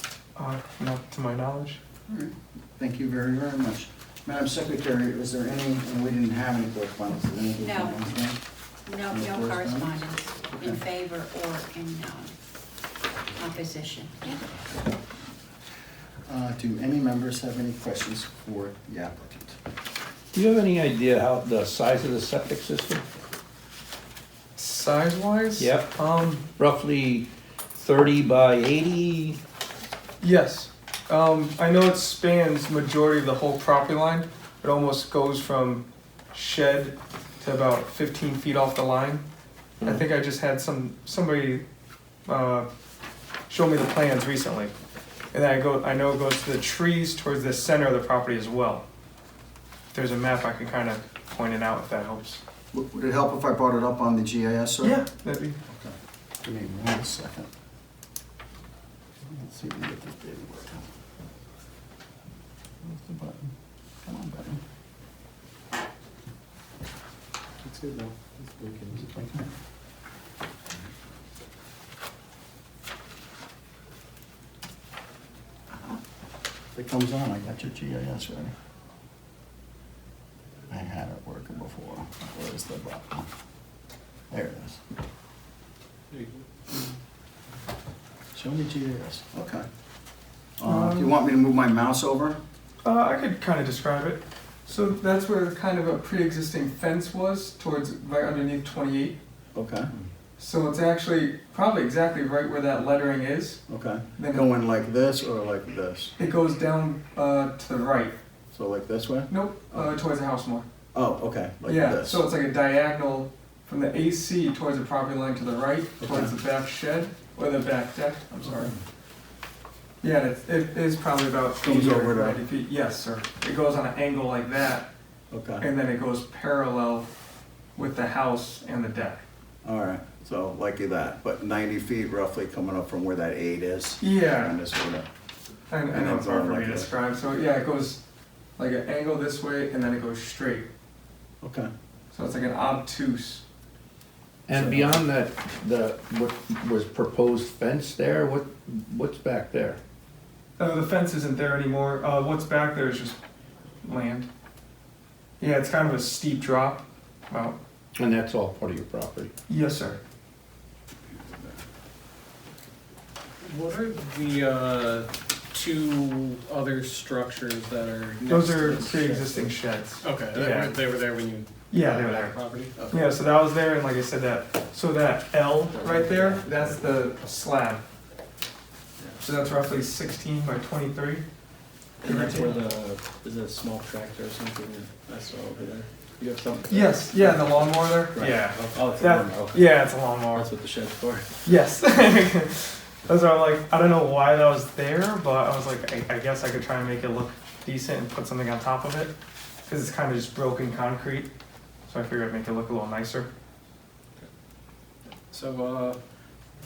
Uh, Not to my knowledge. All right. Thank you very, very much. Madam Secretary, is there any, and we didn't have any correspondence, is there any? No. correspondence, No, no Any correspondence? correspondence in favor or in um, opposition. ma'am? Uh, Do any members have any questions for the applicant? Do you have any idea how, the size of the septic system? Size wise? Yep. Um, Roughly thirty by eighty? yes. Um, I know it spans majority of the whole property line. It almost goes from shed to about fifteen feet off the line. I think I just had some, somebody, uh, show me the plans recently. And I go, I know it goes to the trees towards the center of the property as well. If there's a map, I can kind of point it out if that helps. Would would it help if I brought it up on the GIS, sir? Yeah, that'd be, Okay. Give me one second. Let's see if we can get this baby working. Where's the button? Come on, button. It's good though. It's working. If it comes on, I got your GIS ready. I had it working before. Where's the button? There it is. Show me GIS. Okay. Uh, Um, do you want me to move my mouse over? Uh, I could kind of describe it. So that's where kind of a pre-existing fence was towards right underneath 28. Okay, So it's actually probably exactly right where that lettering is. okay. Then it- Going like this or like this? it goes down uh, to the right. So like this way? Nope, uh, towards the house more. Oh, okay, like yeah, this. so it's like a diagonal from the AC towards the property line to the right, towards Okay. the back shed or the back deck. I'm sorry. Yeah, and it's, it is probably about Comes 80 or over to- 90 feet. Yes, sir. It goes on an angle like that, Okay, and then it goes parallel with the house and the deck. all right. So like that, but ninety feet roughly coming up from where that eight is. And Yeah, this sort of, I, I And know then it's hard for going me like to this. describe. So yeah, it goes like an angle this way and then it goes straight. okay. So it's like an obtuse. And beyond that, the, what was proposed fence there, what, what's back there? Uh, the fence isn't there anymore. Uh, what's back there is just land. Yeah, it's kind of a steep drop. Well, And that's all part of your property? yes, sir. What are the uh, two other structures that are? next Those to are this? pre-existing sheds. Okay, they Yeah. were, they were there when you. Yeah, bought they were the there. Property? Okay. Yeah, so that was there, and like I said, that so that L right there, that's the slab. So that's roughly 16 by 23. And that's where the, is it a small tractor or something I saw over there? You have something? Yes, yeah, and the lawnmower there. Right. Yeah. Oh, it's a That- lawnmower, okay. Yeah, it's a lawnmower. That's what the shed's for. Yes. Those are like I don't know why that was there, but I was like, I, I guess I could try and make it look decent and put something on top of it, because it's kind of just broken concrete. So I figured I'd make it look a little nicer. So, uh,